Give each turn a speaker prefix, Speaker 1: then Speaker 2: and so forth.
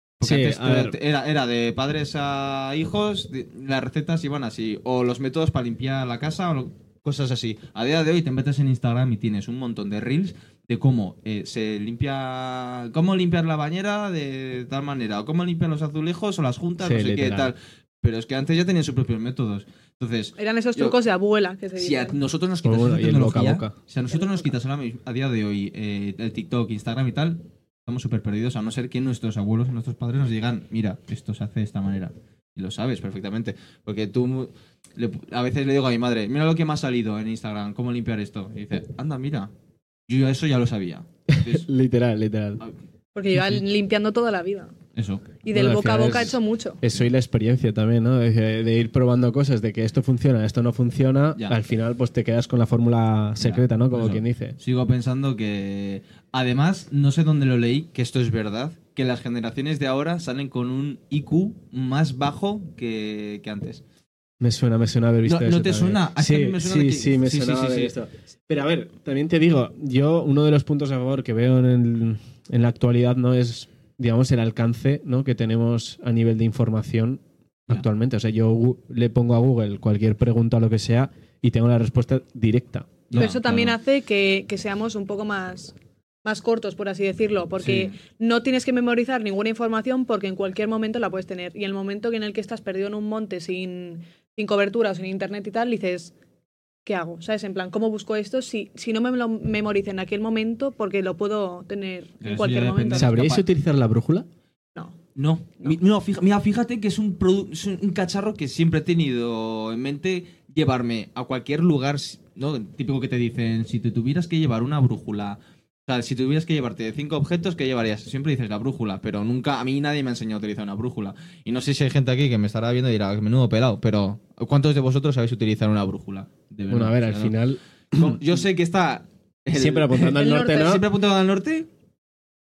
Speaker 1: Porque sí, antes a te, era, era, de padres a hijos, de, las recetas iban así. O los métodos para limpiar la casa, o lo, cosas así. A día de hoy te metes en Instagram y tienes un montón de reels de cómo eh, se limpia, cómo limpiar la bañera de tal manera, o cómo limpiar los azulejos o las juntas, sí, no sé literal. qué tal. Pero es que antes ya tenían sus propios métodos. Entonces,
Speaker 2: eran esos trucos yo, de abuela que se
Speaker 1: Si a nosotros nos quitas bueno, esa tecnología, boca a boca. si a nosotros nos quitas ahora a día de hoy eh, el TikTok, Instagram y tal, estamos súper perdidos a no ser que nuestros abuelos, nuestros padres nos digan, mira, esto se hace de esta manera. Y lo sabes perfectamente, porque tú le, a veces le digo a mi madre, mira lo que me ha salido en Instagram, cómo limpiar esto. Y dice, anda, mira, yo eso ya lo sabía.
Speaker 3: Entonces, literal,
Speaker 1: Ah.
Speaker 3: literal.
Speaker 2: Porque lleva limpiando toda la vida.
Speaker 1: Eso.
Speaker 2: Y del bueno, boca a boca ha hecho mucho.
Speaker 3: Eso y la experiencia también, ¿no? De, de, ir probando cosas, de que esto funciona, esto no funciona. Ya. Al final, pues te quedas con la fórmula secreta, ya, ¿no? Como eso. quien dice.
Speaker 1: Sigo pensando que. Además, no sé dónde lo leí, que esto es verdad, que las generaciones de ahora salen con un IQ más bajo que, que antes.
Speaker 3: Me suena, me suena haber visto
Speaker 1: no,
Speaker 3: eso
Speaker 1: ¿No te
Speaker 3: también.
Speaker 1: suena?
Speaker 3: Sí,
Speaker 1: a mí me suena
Speaker 3: sí,
Speaker 1: que...
Speaker 3: sí, me sí, suena sí, haber visto. Pero a ver, también te digo, yo uno de los puntos a favor que veo en, el, en la actualidad no es, digamos, el alcance ¿no? que tenemos a nivel de información yeah. actualmente. O sea, yo le pongo a Google cualquier pregunta o lo que sea y tengo la respuesta directa.
Speaker 2: Pero no, eso también claro. hace que, que seamos un poco más más cortos, por así decirlo, porque sí. no tienes que memorizar ninguna información porque en cualquier momento la puedes tener. Y en el momento en el que estás perdido en un monte sin, sin cobertura o sin internet y tal, dices, ¿qué hago? ¿Sabes? En plan, ¿cómo busco esto? Si, si no me lo memorizo en aquel momento, porque lo puedo tener Pero en cualquier momento.
Speaker 3: ¿Sabríais capaz? utilizar la brújula?
Speaker 2: No.
Speaker 1: No. no. no fija, mira, fíjate que es un, es un cacharro que siempre he tenido en mente llevarme a cualquier lugar, ¿no? Típico que te dicen, si te tuvieras que llevar una brújula o sea, si tuvieras que llevarte cinco objetos, ¿qué llevarías? Siempre dices la brújula, pero nunca, a mí nadie me ha enseñado a utilizar una brújula. Y no sé si hay gente aquí que me estará viendo y dirá, menudo pelado, pero ¿cuántos de vosotros sabéis utilizar una brújula? De
Speaker 3: bueno, a ver, al o sea, final.
Speaker 1: No. Yo sé que está.
Speaker 3: El, siempre apuntando al norte, norte, ¿no?
Speaker 1: Siempre apuntando al norte.